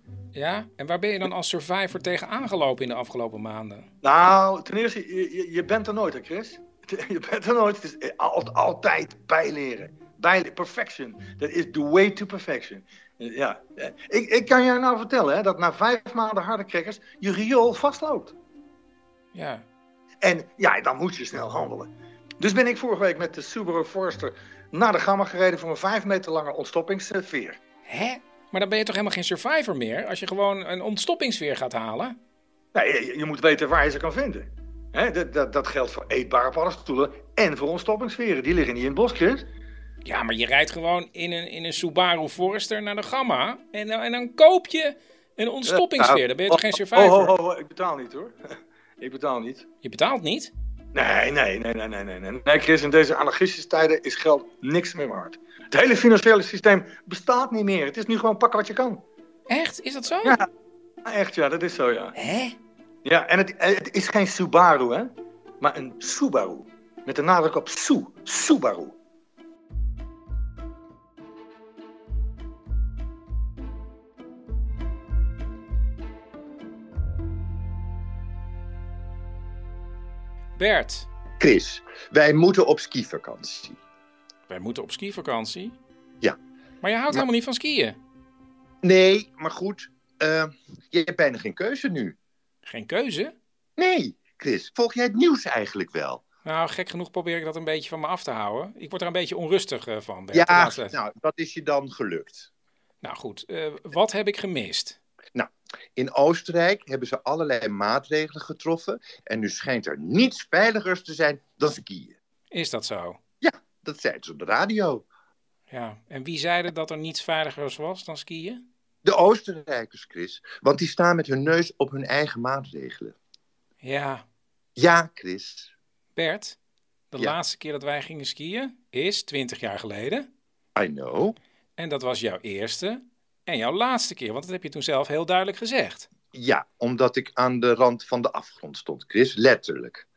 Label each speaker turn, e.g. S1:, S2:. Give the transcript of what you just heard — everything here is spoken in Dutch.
S1: Ja? En waar ben je dan als survivor tegen aangelopen in de afgelopen maanden?
S2: Nou, ten eerste, je, je bent er nooit, hè Chris? Je bent er nooit. Het is altijd bijleren. Bijleren. Perfection. Dat is the way to perfection. Ja. Ik, ik kan je nou vertellen hè, dat na vijf maanden harde crackers je riool vastloopt.
S1: Ja.
S2: En ja, dan moet je snel handelen. Dus ben ik vorige week met de Subaru Forester naar de Gamma gereden voor een vijf meter lange ontstoppingsveer.
S1: Hè? Maar dan ben je toch helemaal geen survivor meer als je gewoon een ontstoppingsveer gaat halen?
S2: Nee, je, je moet weten waar je ze kan vinden. Hè, dat, dat, dat, geldt voor eetbare paddenstoelen en voor ontstoppingsveren. Die liggen niet in het bos, Chris.
S1: Ja, maar je rijdt gewoon in een, in een Subaru Forester naar de Gamma en, en dan koop je een ontstoppingsveer. Dan ben je toch geen survivor?
S2: Oh, oh, oh, ik betaal niet hoor. Ik betaal niet.
S1: Je betaalt niet?
S2: Nee, nee, nee, nee, nee, nee. Nee, nee Chris, in deze anarchistische tijden is geld niks meer waard. Het hele financiële systeem bestaat niet meer. Het is nu gewoon pakken wat je kan.
S1: Echt? Is dat zo?
S2: Ja, echt ja, dat is zo ja.
S1: Hè?
S2: Ja, en het, het is geen Subaru, hè. Maar een Subaru. Met de nadruk op Su. Subaru.
S1: Bert,
S3: Chris, wij moeten op skivakantie.
S1: wij moeten op skivakantie.
S3: Ja.
S1: Maar je houdt helemaal niet van skiën.
S3: Nee, maar goed, eh, je hebt bijna geen keuze nu.
S1: Geen keuze?
S3: Nee, Chris, volg jij het nieuws eigenlijk wel?
S1: Nou, gek genoeg probeer ik dat een beetje van me af te houden. Ik word er een beetje onrustig eh, van. Bert,
S3: Ja, nou, dat is je dan gelukt.
S1: Nou goed, eh, wat heb ik gemist?
S3: In Oostenrijk hebben ze allerlei maatregelen getroffen. En nu schijnt er niets veiligers te zijn dan skiën.
S1: Is dat zo?
S3: Dat zeiden ze op de radio.
S1: Ja. En wie zeide dat er niets veiligers was dan skiën?
S3: De Oostenrijkers, Chris. Want die staan met hun neus op hun eigen maatregelen.
S1: Ja.
S3: Ja, Chris.
S1: Bert, de
S3: Ja.
S1: laatste keer dat wij gingen skiën is 20 jaar geleden.
S3: I know.
S1: En dat was jouw eerste en jouw laatste keer, want dat heb je toen zelf heel duidelijk gezegd.
S3: Ja, omdat ik aan de rand van de afgrond stond, Chris. Letterlijk.